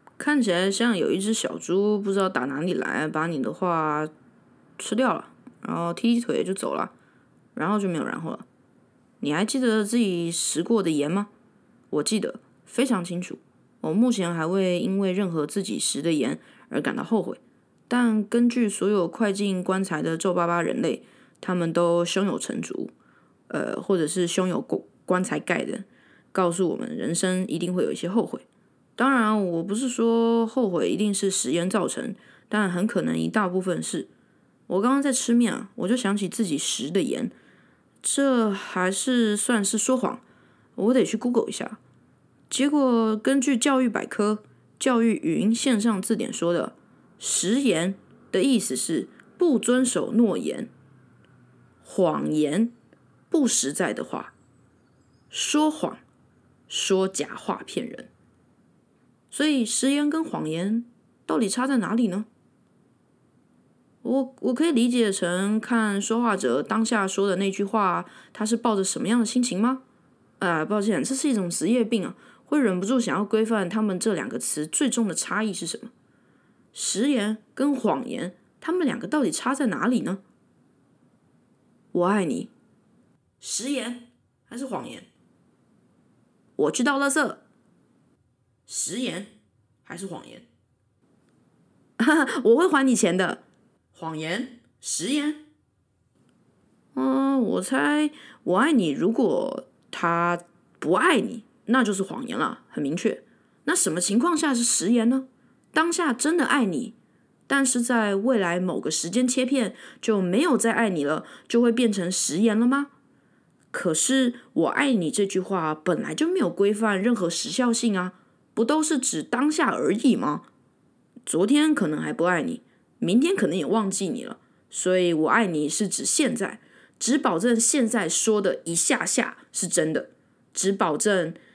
看起来像有一只小猪，不知道打哪里来，把你的话吃掉了，然后踢腿就走了，然后就没有然后了。你还记得自己食过的盐吗？我记得非常清楚。我目前还未因为任何自己食的盐而感到后悔，但根据所有快进棺材的皱巴巴人类，他们都胸有成竹，呃，或者是胸有棺棺材盖的，告诉我们人生一定会有一些后悔。当然，我不是说后悔一定是食盐造成，但很可能一大部分是。我刚刚在吃面啊，我就想起自己食的盐，这还是算是说谎，我得去 Google 一下。结果根据教育百科、教育语音线上字典说的，食言的意思是不遵守诺言、谎言、不实在的话、说谎、说假话骗人。所以食言跟谎言到底差在哪里呢？我我可以理解成看说话者当下说的那句话，他是抱着什么样的心情吗？啊、抱歉，这是一种职业病啊，会忍不住想要规范他们这两个词最重的差异是什么？食言跟谎言，他们两个到底差在哪里呢？我爱你，食言还是谎言？我去倒垃圾，食言还是谎言？ 哈哈，我会还你钱的。谎言，食言。嗯，我猜我爱你，如果他不爱你，那就是谎言了，很明确。那什么情况下是食言呢？当下真的爱你，但是在未来某个时间切片就没有再爱你了，就会变成食言了吗？可是“我爱你”这句话本来就没有规范任何时效性啊，不都是指当下而已吗？昨天可能还不爱你，明天可能也忘记你了，所以“我爱你”是指现在。只保证现在说的一下下是真的，只保证